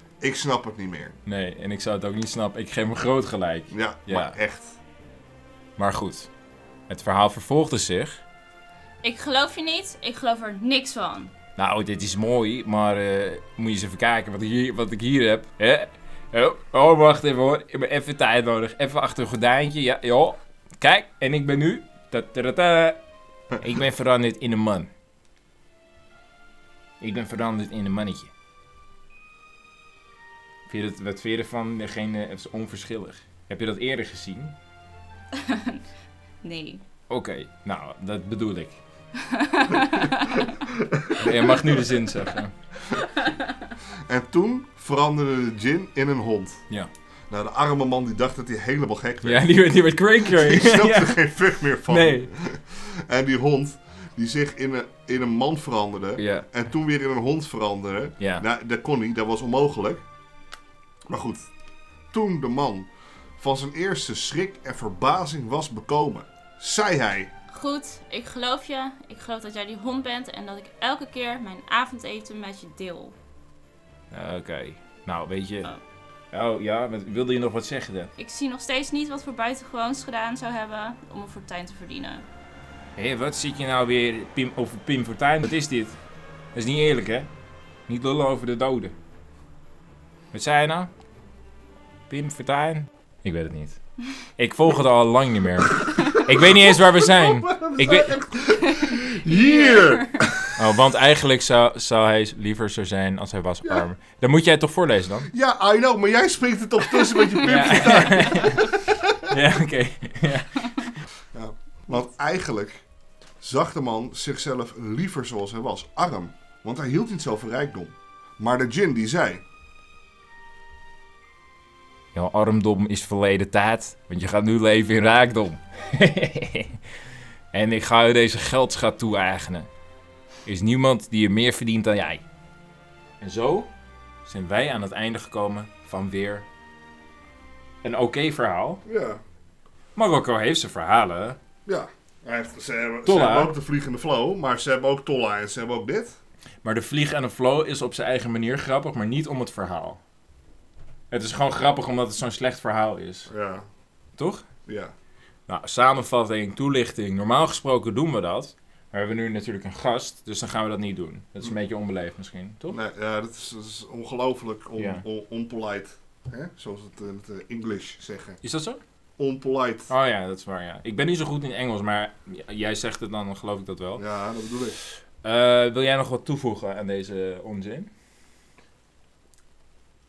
Ik snap het niet meer. Nee, en ik zou het ook niet snappen. Ik geef hem groot gelijk. Ja, Ja. maar echt. Maar goed, het verhaal vervolgde zich. Ik geloof je niet, ik geloof er niks van. Nou, dit is mooi, maar eh, moet je eens even kijken wat, hier, wat ik hier heb. Hè? Oh, oh, wacht even hoor. Ik heb even tijd nodig. Even achter een gordijntje. Ja, joh. Kijk, en ik ben nu... ta- ta- ta- ta. Ik ben veranderd in een man. Ik ben veranderd in een mannetje. Vind je dat, wat vind je ervan? Degene het is onverschillig. Heb je dat eerder gezien? Nee. Oké, nou, dat bedoel ik. Je mag nu de zin zeggen. En toen veranderde de gin in een hond. Ja. Nou, de arme man die dacht dat hij helemaal gek werd. Ja, die werd, die werd cranky. Ik snap Ja. er geen fuck meer van. Nee. En die hond, die zich in een, in een man veranderde. Ja. En toen weer in een hond veranderde. Ja. Nou, dat kon niet, dat was onmogelijk. Maar goed, toen de man van zijn eerste schrik en verbazing was bekomen, zei hij: Goed, ik geloof je. Ik geloof dat jij die hond bent en dat ik elke keer mijn avondeten met je deel. Oké. Nou, weet je. Oh ja, wat- wilde je nog wat zeggen dan? Ik zie nog steeds niet wat voor buitengewoons gedaan zou hebben om een fortuin te verdienen. Hé, wat zit je nou weer Pim, over Pim Fortuyn? Wat is dit? Dat is niet eerlijk, hè? Niet lullen over de doden. Wat zei je nou? Pim Fortuyn? Ik weet het niet. Ik volg het al lang niet meer. Ik weet niet eens waar we zijn. Ik weet... Hier! Oh, want eigenlijk zou, zou hij liever zo zijn als hij was arm. Dan moet jij het toch voorlezen dan? Ja, I know, maar jij springt er toch tussen met je pimp. Ja, ja oké. Ja. Want eigenlijk zag de man zichzelf liever zoals hij was, arm. Want hij hield niet zo van rijkdom. Maar de djinn die zei: Jouw armdom is verleden tijd, want je gaat nu leven in raakdom. en ik ga je deze geldschat toe-eigenen. Er is niemand die er meer verdient dan jij. En zo zijn wij aan het einde gekomen van weer een oké verhaal. Ja, Marokko heeft zijn verhalen. ja. Hij heeft, ze, hebben, ze Tolla. hebben ook de vliegende flow, maar ze hebben ook Tolla en ze hebben ook dit. Maar de vlieg en de flow is op zijn eigen manier grappig, maar niet om het verhaal. Het is gewoon grappig omdat het zo'n slecht verhaal is. Ja, Toch? ja. Nou, samenvatting, toelichting. Normaal gesproken doen we dat. Maar we hebben nu natuurlijk een gast, dus dan gaan we dat niet doen. Dat is een beetje onbeleefd misschien, toch? Nee, ja dat is, dat is ongelooflijk on, Ja. on- onpolite. Hè? Zoals het in het eh, English zeggen. Is dat zo? Onpolite. Oh ja, dat is waar, ja. Ik ben niet zo goed in Engels, maar j- jij zegt het dan, dan geloof ik dat wel. Ja, dat bedoel ik. Eh, wil jij nog wat toevoegen aan deze onzin?